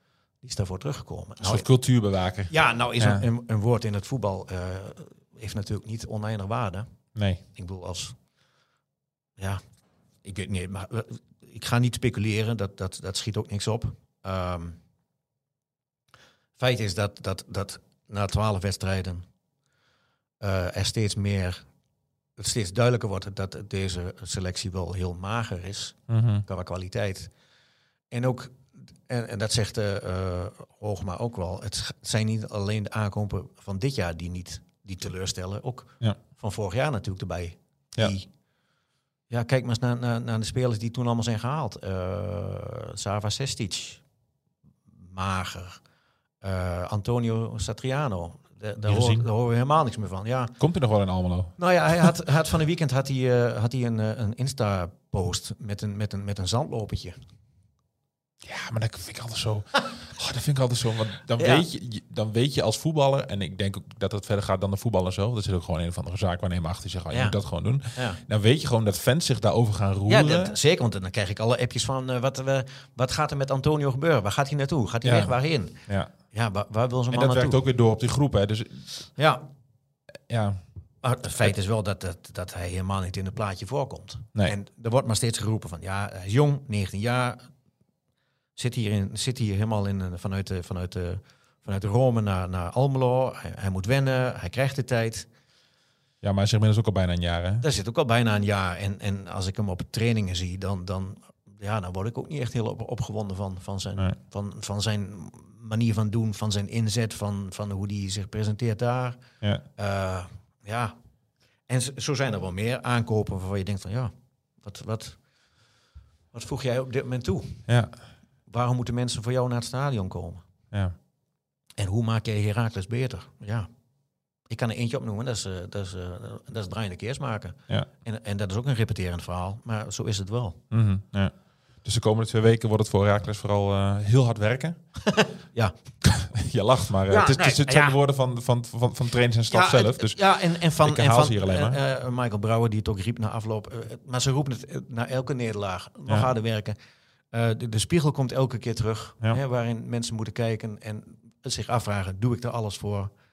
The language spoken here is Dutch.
Die is daarvoor teruggekomen. Een Nou, soort cultuurbewaker. Ja, nou is Ja. Een, een, een woord in het voetbal eh, heeft natuurlijk niet oneindig waarde. Nee. Ik bedoel, als. Ja, ik weet niet, maar eh, ik ga niet speculeren, dat, dat, dat schiet ook niks op. Ehm, feit is dat, dat, dat na twaalf wedstrijden eh, er steeds meer. Het steeds duidelijker wordt dat deze selectie wel heel mager is Mhm. qua kwaliteit. En ook, en, en dat zegt eh eh, Hoogma ook wel, het sch- zijn niet alleen de aankopen van dit jaar die niet die teleurstellen, ook Ja. van vorig jaar natuurlijk erbij. Ja. Die, ja, kijk maar eens naar, naar, naar de spelers die toen allemaal zijn gehaald. Eh Sava Sestic, mager. Eh, eh, Antonio Satriano. Daar, daar, gezien? hoor, daar horen we helemaal niks meer van. Ja. Komt hij nog wel in Almelo? Nou ja, hij had, had van een weekend had hij, eh, had hij een, eh, een Insta-post met een, met, een, met een zandlopertje. Ja, maar dat vind ik altijd zo. Oh, dat vind ik altijd zo. Want dan, Ja. weet je, je- dan weet je als voetballer, en ik denk ook dat het verder gaat dan de voetballer zelf. Dat zit ook gewoon een of andere zaak waarnemen achter. Die zegt, oh, je Ja. moet dat gewoon doen. Ja. Dan weet je gewoon dat fans zich daarover gaan Ja, roeren. dat, zeker. Want dan krijg ik alle appjes van eh, wat, we wat gaat er met Antonio gebeuren? Waar gaat hij naartoe? Gaat hij Ja. weg? Waarheen? Ja. Ja, waar, waar wil zijn En man dat werkt naartoe? ook weer door op die groep. Hè. Dus Ja, ja, maar het feit is wel dat, dat, dat hij helemaal niet in het plaatje voorkomt. Nee. En er wordt maar steeds geroepen van ja, hij is jong, 19 jaar. Zit hier, in, zit hier helemaal in, eh, vanuit, eh, vanuit, eh, vanuit Rome naar, naar Almelo. Hij, hij moet wennen, hij krijgt de tijd. ja, maar hij is inmiddels ook al bijna een jaar. Hè? Daar zit ook al bijna een jaar. En, en als ik hem op trainingen zie, dan, dan, ja, dan word ik ook niet echt heel op, opgewonden van, van, zijn, Nee. van, van zijn manier van doen, van zijn inzet, van, van hoe hij zich presenteert daar. Ja. Eh, ja. En z- zo zijn er wel meer aankopen waarvan je denkt van ja, wat, wat, wat voeg jij op dit moment toe? Ja. Waarom moeten mensen voor jou naar het stadion komen? Ja. En hoe maak jij Herakles beter? Ja. Ik kan er eentje opnoemen, dat is, eh, dat is, eh, dat is draaiende keers maken. Ja. En, en dat is ook een repeterend verhaal, maar zo is het wel. Mhm, ja. Dus de komende twee weken wordt het voor Herakles vooral eh, heel hard werken. Ja, Je lacht, maar eh, Ja, het, is, het is- het nee, zijn ja. de woorden van, van, van, van trainers en staf ja, zelf. het- Dus ja, en, en van, ik en herhaal van ze hier alleen maar. eh, eh, Michael Brouwer, die het ook riep na afloop. eh, eh, maar ze roepen het eh, na elke nederlaag. Nog Ja. harder werken. Eh, de, de spiegel komt elke keer terug. Ja. Hè, waarin mensen moeten kijken en zich afvragen, doe ik er alles voor?